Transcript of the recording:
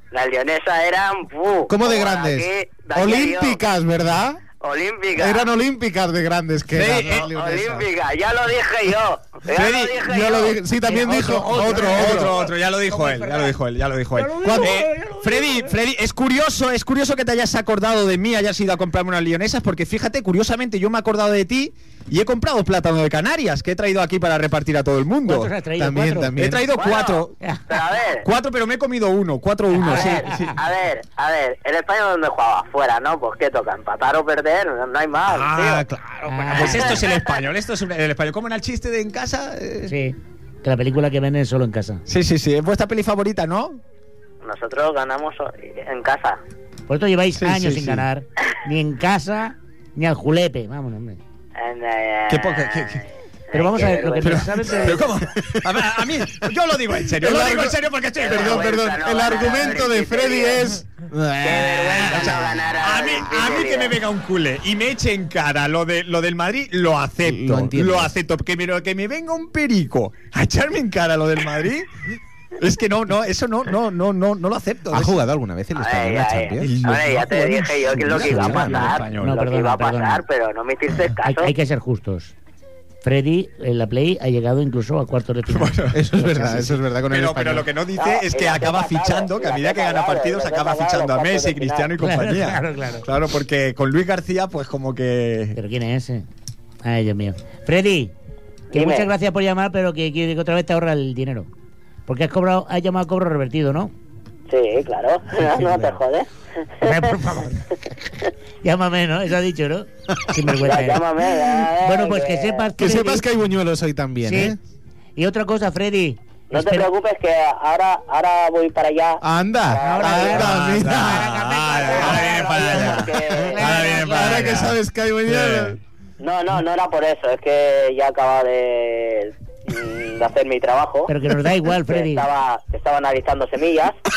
Las lionesas eran... ¡buh! ¿Cómo de Como grandes? aquí, de aquí a Olímpicas, ¿verdad? Dios. Olímpicas. Eran olímpicas de grandes que Sí, eran eh, las leonesas. Olímpicas, ya lo dije yo. Ya Freddy, lo dije Yo yo. lo dije- sí, también Eh, dijo otro, otro, Otro, otro. otro, ya lo dijo él, ya lo dijo él, ya lo dijo él. ¿Cuándo? Eh, Freddy, Freddy, es curioso, es curioso que te hayas acordado de mí, hayas ido a comprarme unas lionesas, porque fíjate, curiosamente yo me he acordado de ti y he comprado plátano de Canarias, que he traído aquí para repartir a todo el mundo. ¿Cuántos has traído? También, ¿Cuatro? también. He traído Bueno, cuatro. Pero a ver... Cuatro, pero me he comido uno, cuatro uno, A sí, ver, sí. a ver, a ver, el España donde jugaba afuera, ¿no? Pues qué toca, empatar o perder, no hay más. Ah, tío. claro, bueno, pues esto es el español, esto es el español. ¿Cómo era el chiste de en casa? Eh, Sí, que la película que ven es solo en casa. Sí, sí, sí, es vuestra peli favorita, ¿no? Nosotros ganamos en casa. Por esto lleváis Sí, sí, años sin sí. ganar, ni en casa, ni al julepe. Vamos, hombre. En, eh, Qué poca- qué- qué- Pero vamos a ver, lo que vergüenza. pensaba- ¿Sabes? Pero ¿cómo? A, ver, a mí, yo lo digo en serio, El lo argu- digo en serio porque estoy... Perdón, perdón. no El ganar argumento de al Freddy Olímpico. es. Qué vergüenza O sea, no ganar al a mí, Olímpico, a mí que tío. me venga un culé y me eche en cara lo, de, lo del Madrid, lo acepto. Lo Lo, entiendes. acepto. Que me, que me venga un perico a echarme en cara lo del Madrid. Es que no, no, eso no, no, no, no, no lo acepto. ¿Ha Eso- jugado alguna vez el Ay, Español a ay, Champions? ay. Hombre, ya te dije yo que es lo que iba a Español, pasar. español. Lo No, que perdona, iba a pasar, perdona. pero no me hiciste Hay, caso. hay que ser justos. Freddy en la Play ha llegado incluso a cuartos de final. Eso es verdad, eso es verdad con el Pero, pero Español. lo que Ah, eh, no dice es que acaba fichando, que eh, a medida que gana partidos acaba fichando a Messi, Cristiano y Claro, compañía. claro, claro. Claro, porque con Luis García, pues como que. ¿Pero quién es ese? Ay, Dios mío. Freddy, que Dime. muchas gracias por llamar, pero que, que otra vez te ahorra el dinero. Porque has cobrado, has llamado a cobro revertido, ¿no? Sí, claro. No, no te jodes. Hombre, por favor. Llámame, ¿no? Eso ha dicho, ¿no? Sin vergüenza. Ya, llámame, ya, Bueno, pues que sepas Que Freddy, sepas que hay buñuelos hoy también, sí. ¿eh? Y otra cosa, Freddy. No te espera- preocupes que ahora, ahora voy para allá. Anda, anda, mira. Ahora que sabes que hay buñuelos. No, no, no era por eso. Es que ya acababa de, mm, de hacer mi trabajo. Pero que nos da igual, Que Freddy. Estaba, estaba analizando semillas.